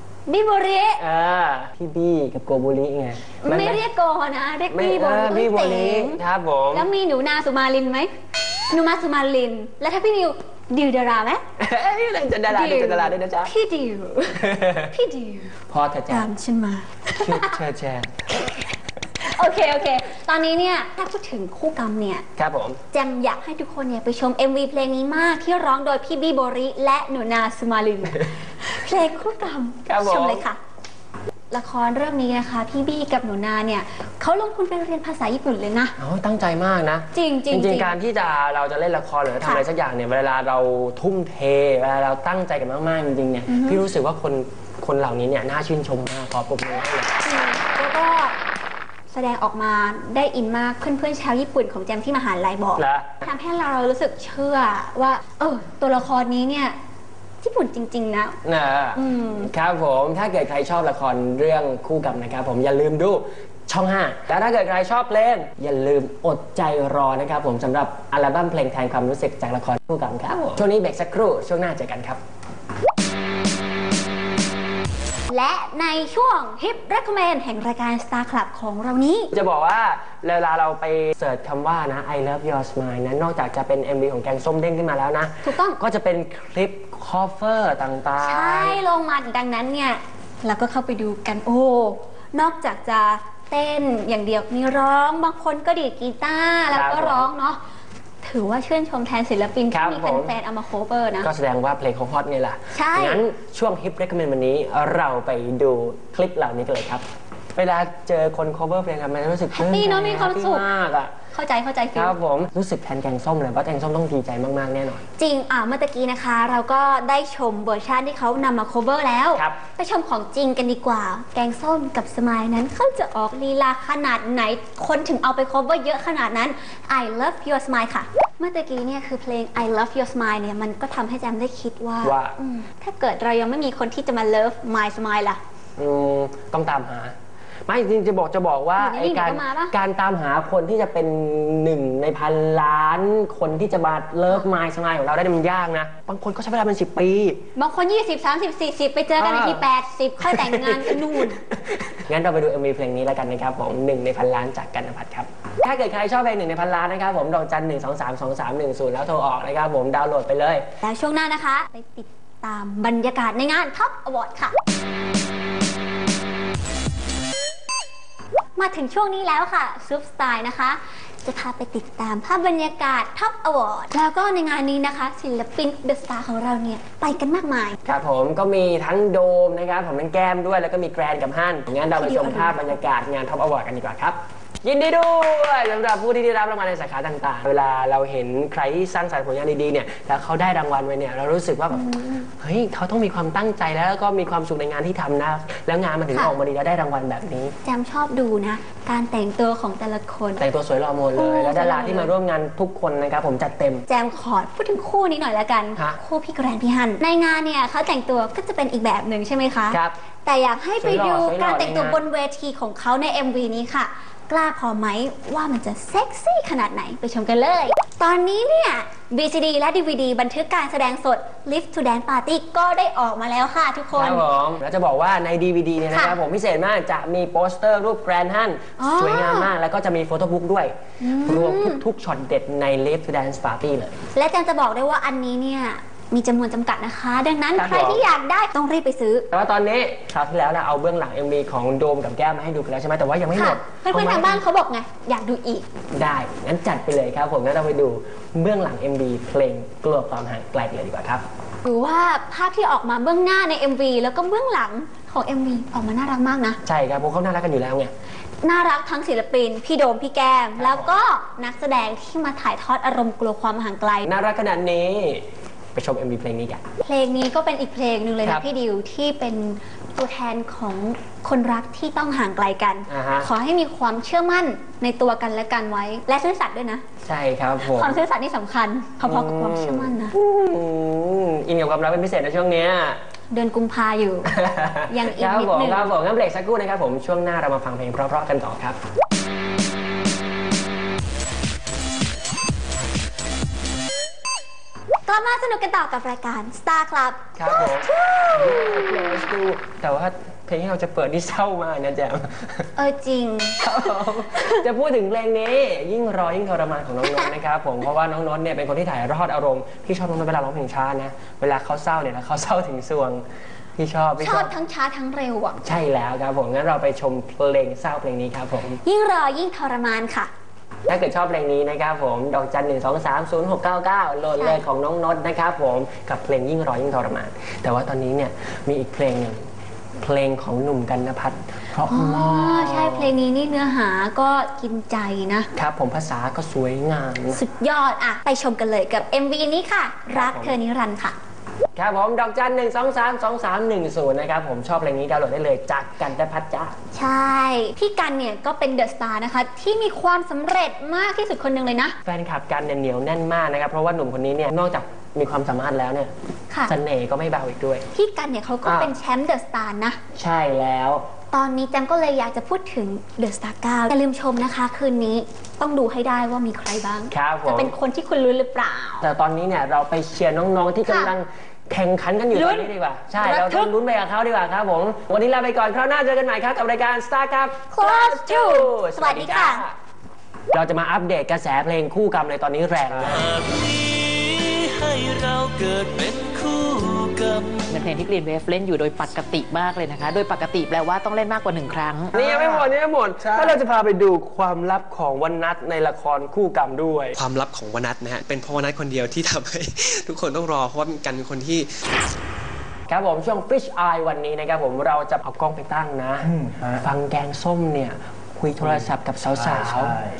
บิโบริเออพี่บี้กับโกโบลิไงนไม่เรียกโกนะเรียกไม่บิโบเอริอบี้โบลิเจ๋งครับผมแล้วมีหนูนาสุมาลินไหมหนูมาสุมาลิน แล้วถ้าพี่ดิวดิวดาราไหมเอ้ยเล่นจะดาราด้วยจะดาราด้วยนะจ๊ะพี่ดิวพี่ดิวพอเธอะจ้ะตามฉันมาชื่อเชิญแชร์โอเคโอเค ตอนนี้เนี่ยถ้าพูดถึงคู่กรรมเนี่ยครับผม แจมอยากให้ทุกคนเนี่ยไปชม MV เพลงนี้มากที่ร้องโดยพี่บีโบริและหนูนาสุมาลิน เพลงคู่กรรมครับผม ชมเลยค่ะ ละครเรื่องนี้นะคะพี่บี้กับหนูนาเนี่ยเขาลงทุนไปเรียนภาษาญี่ปุ่นเลยนะเอาตั้งใจมากนะจริงจริงจริงๆการที่จะเราจะเล่นละครหรือทำอะไรค่ะสักอย่างเนี่ยเวลาเราทุ่มเทเวลาเราตั้งใจกันมากๆจริงๆเนี่ยพี่รู้สึกว่าคนคนเหล่านี้เนี่ยน่าชื่นชมมากขอปรบมือให้เลย แล้วก็แสดงออกมาได้อินมากเพื่อนๆชาวญี่ปุ่นของแจมที่มหาลัยบอกแล้วทำให้เรารู้สึกเชื่อว่า เออตัวละครนี้เนี่ยญี่ปุ่นจริง ๆ นะ นะอืม ครับผมถ้าเกิดใครชอบละครเรื่องคู่กับนะครับผมอย่าลืมดูช่อง 5แล้วถ้าเกิดใครชอบเพลงอย่าลืมอดใจรอนะครับผมสำหรับอัลบั้มเพลงแทนความรู้สึกจากละครคู่กับครับช่วงนี้เบรกสักครู่ช่วงหน้าเจอกันครับ และในช่วง Hip Recommend แห่งรายการ Star Club ของเรานี้ จะบอกว่าเวลาเราไปเสิร์ชคำว่านะ I love your smile นะ นอกจากจะเป็น MV ของแกงส้มเด้งขึ้นมาแล้วนะ ถูกต้อง ก็จะเป็นคลิป cover ต่างๆ ใช่ลงมาดังนั้นเนี่ยเราก็เข้าไปดูกันโอ้ นอกจากจะเต้นอย่างเดียวมีร้องบางคนก็ดีดกีตาร์แล้วก็ครับผมร้องเนาะ ถือว่าชื่นชมแทนศิลปินครัที่บมีผม แฟนๆเอามาโคเวอร์นะ ก็แสดงว่าเพลงเขาฮอตไงล่ะใช่ งั้นช่วง Hip Recommend วันนี้เราไปดูคลิปเหล่านี้กันเลยครับ เวลาเจอคน cover เพลงกันมันรู้สึกแฮปปี้เนอะมีความสุขแฮปปี้มากอะ เข้าใจเข้าใจคฟิล รับผม รู้สึกแทนแกงส้มเลยว่าแกงส้มต้องดีใจมาก ๆ แน่นอน จริง อ่าเมื่อตะกี้นะคะ เราก็ได้ชมเวอร์ชันที่เขานำมา cover แล้ว ครับ ไปชมของจริงกันดีกว่า แกงส้มกับสมายนั้นเขาจะออกลีลาขนาดไหน คนถึงเอาไป cover เยอะขนาดนั้น I love your smile ค่ะเมื่อตะกี้เนี่ยคือเพลง I love your smile เนี่ยมันก็ทำให้แจมได้คิดว่าว่า อืมถ้าเกิดเรายังไม่มีคนที่จะมา love my smile ล่ะ อืมต้องตามหา ไม่จริงๆจะบอกจะบอกว่าอยู่ไอ้นิ่งๆการก็มาปะ การตามหาคนที่จะเป็นหนึ่งในพันล้านคนที่จะมาเลิฟไมล์สมายของเราได้เนี่ยมันยากนะ บางคนก็ใช้เวลาเป็นสิบปี บางคน 20 30 40 ไปเจอกันในที80 ค่อยแต่งงานกันนู่น งั้นเราไปดู MV เพลงนี้แล้วกันนะครับผมหนึ่งในพันล้านจากกันนภัทรครับ ถ้าเกิดใครชอบเพลงหนึ่งในพันล้านนะครับผมดอกจันหนึ่งสองสามสองสามหนึ่งศูนย์แล้วโทรออกนะครับผมดาวน์โหลดไปเลย แล้วช่วงหน้านะคะ ไปติดตามบรรยากาศในงาน Top Award ค่ะ มาถึงช่วงนี้แล้วค่ะซุปสไตล์นะคะ จะพาไปติดตามภาพบรรยากาศ Top Award แล้วก็ในงานนี้นะคะ ศิลปินเดอะสตาร์ของเราเนี่ย ไปกันมากมาย ครับผมก็มีทั้งโดมนะครับผมทั้งแก้มด้วยแล้วก็มีแกรนกับฮั่นงั้นเราไปชมภาพบรรยากาศงานท็อปอวอร์ดกันดีกว่าครับ ยินดีด้วยสำหรับผู้ที่ได้รับรางวัลในสาขาต่างๆ เวลาเราเห็นใครที่สร้างสรรค์ผลงานดีๆเนี่ยแล้วเขาได้รางวัลไปเนี่ยเรารู้สึกว่าแบบเฮ้ยเขาต้องมีความตั้งใจแล้วก็มีความสุขในงานที่ทำนะ แล้วงานมันถึงค่ะออกมาดีแล้วได้รางวัลแบบนี้ แจมชอบดูนะ การแต่งตัวของแต่ละคน แต่งตัวสวยหล่อหมดเลโอ้ยแล้วดาราสวยหล่อที่มาร่วมงานทุกคนนะครับผมจัดเต็ม แจมขอพูดถึงคู่นี้หน่อยละกัน ฮะ คู่พี่แกรนพี่ฮัน ในงานเนี่ยเขาแต่งตัวก็จะเป็นอีกแบบหนึ่งใช่ไหมคะ ครับ แต่อยากให้ไปดูสวยหล่อการแต่งตัวในงานบนเวทีของเขาใน MV นี้ค่ะกล้าพอไหมว่ามันจะเซ็กซี่ขนาดไหนไปชมกันเลย ตอนนี้เนี่ย VCD และ DVD บันทึกการแสดงสด Live to Dance Party ก็ได้ออกมาแล้วค่ะทุกคน ครับผมแล้วจะบอกว่าใน DVD เนี่ยนะครับค่ะผมพิเศษมากจะมีโปสเตอร์รูปแกรนด์ฮันอ๋อ สวยงามมาก แล้วก็จะมีโฟโต้บุ๊กด้วย รวมทุกๆช็อตเด็ดใน Live to Dance Party เลย และแจมจะบอกได้ว่าอันนี้เนี่ย มีจำนวนจำกัดนะคะ ดังนั้นครับใครที่อยากได้ต้องรีบไปซื้อแต่ว่าตอนนี้คราวที่แล้วนะเอาเบื้องหลัง MV ของโดมกับแก้มมาให้ดูกันแล้วใช่ไหมแต่ว่ายังไม่หมค่ะดเพื่อนๆทางบ้านเขาบอกไงอยากดูอีก ได้งั้นจัดไปเลยครับผมงั้นเราไปดูเบื้องหลัง MV เพลงกลัวความห่างไกลกันเลยดีกว่าครับ หรือว่าภาพที่ออกมาเบื้องหน้าใน MV แล้วก็เบื้องหลังของ MV ออกมาน่ารักมากนะ ใช่ครับเพราะเขาน่ารักกันอยู่แล้วไง น่ารักทั้งศิลปิน พี่โดม พี่แก้ม แล้วก็นักแสดงที่มาถ่ายทอดอารมณ์กลัวความห่างไกล น่ารักขนาดนี้ ไปชม MV เพลงนี้กัน เพลงนี้ก็เป็นอีกเพลงหนึ่งเลยครันะบพี่ดิวที่เป็นตัวแทนของคนรักที่ต้องห่างไกลกัน อ่าฮะ ขอให้มีความเชื่อมั่นในตัวกันและกันไว้ และซื่อสัตย์ด้วยนะ ใช่ครับผมความซื่อสัตย์นี่สำคัญพอๆกับความเชื่อมั่นนะ อืมอินกับความรักเป็นพิเศษในช่วงเนี้ย เดือนกุมภาอยู่ ยังอีกครับนิดผมนึง ครับผมงั้นเบรกสักครู่นะครับผมช่วงหน้าเรามาฟังเพลงเพราะๆกันต่อครับ ลับมาสนุกกันต่อกับรายการ Star Club ครับผม Let's do แต่ว่าเพลงที่เราจะเปิดนี่เศร้ามากนะแจมเออจริง ครับผมจะพูดถึงเพลงนี้ยิ่งรอยิ่งทรมานของน้องนนท์นะครับผมเพราะว่าน้องนนท์เนี่ยเป็นคนที่ถ่ายทอดอารมณ์พี่ชอบน้องนนท์เวลาร้องเพลงช้านะเวลาเขาเศร้าเนี่ยนะเขาเศร้าถึงสวงพี่ชอบพี่ชชออบบทั้งช้าทั้งเร็วอะ ใช่แล้วครับผมงั้นเราไปชมเพลงเศร้าเพลงนี้ครับผม ยิ่งรอยิ่งทรมานค่ะ ถ้าเกิดชอบเพลงนี้นะครับผม ดอกจันหนึ่งสองสามศูนย์หกเก้าเก้าโหลดเลยของน้องนดนะครับผม กับเพลงยิ่งรอยิ่งทรมาน แต่ว่าตอนนี้เนี่ยมีอีกเพลงหนึ่งเพลงของหนุ่มกันนภัทรเพราะอ๋อมากใช่เพลงนี้นี่เนื้อหาก็กินใจนะ ครับผมภาษาก็สวยงาม สุดยอดอะไปชมกันเลยกับ MV นี้ค่ะ รักเธอนิรันดร์ค่ะ ครับผม ดอกจันหนึ่งสองสามสองสามหนึ่งศูนย์นะครับ ผมชอบเพลงนี้ดาวน์โหลดได้เลยจากกันนภัทรจ้า ใช่ พี่กันเนี่ยก็เป็นเดอะสตาร์นะคะ ที่มีความสำเร็จมากที่สุดคนหนึ่งเลยนะ แฟนคลับกันเนี่ยเหนียวแน่นมากนะครับ เพราะว่าหนุ่มคนนี้เนี่ยนอกจากมีความสามารถแล้วเนี่ยค่ะ เสน่ห์ก็ไม่เบาอีกด้วย พี่กันเนี่ยเขาก็อ่า เป็นแชมป์เดอะสตาร์นะ ใช่แล้ว ตอนนี้แจมก็เลยอยากจะพูดถึงเดอะสตาร์เก้าอย่าลืมชมนะคะ คืนนี้ต้องดูให้ได้ว่ามีใครบ้าง ครับผม จะเป็นคนที่คุณรู้หรือเปล่า แต่ตอนนี้เนี่ยเราไปเชียร์น้องๆที่ค่ะกำลังแข่งขันกันอยู่ลุ้ตอนนนี้ดีกว่า ใช่ระเราทึต้องกลุ้นไปกับเขาดีกว่าครับผม วันนี้ลาไปก่อนคราวหน้าเจอกันใหม่ครับกับรายการ Star ครับ Close to สวัสดีค่ะ เราจะมาอัปเดตกระแสเพลงคู่กรรมเลยตอนนี้แรงมากแบบนี้ ให้เราเกิดเป็นคู่กับ เป็นเพลงที่กรีนเวฟเล่นอยู่โดยปกติมากเลยนะคะ โดยปกติแปลว่าต้องเล่นมากกว่าหนึ่งครั้ง นี่ยังไม่หมดนี่ยังไม่หมดเพราะเราจะพาไปดูความลับของวันนัทในละครคู่กรรมด้วย ความลับของวนัทนะฮะ เป็นเพราะวนัทคนเดียวที่ทำให้ ทุกคนต้องรอเพราะว่ากันเป็นคนที่ ครับผมช่วง Fish Eye วันนี้นะครับผมเราจะเอากล้องไปตั้งนะ ฟังแกงส้มเนี่ย คุยโทรศัพท์กับสาว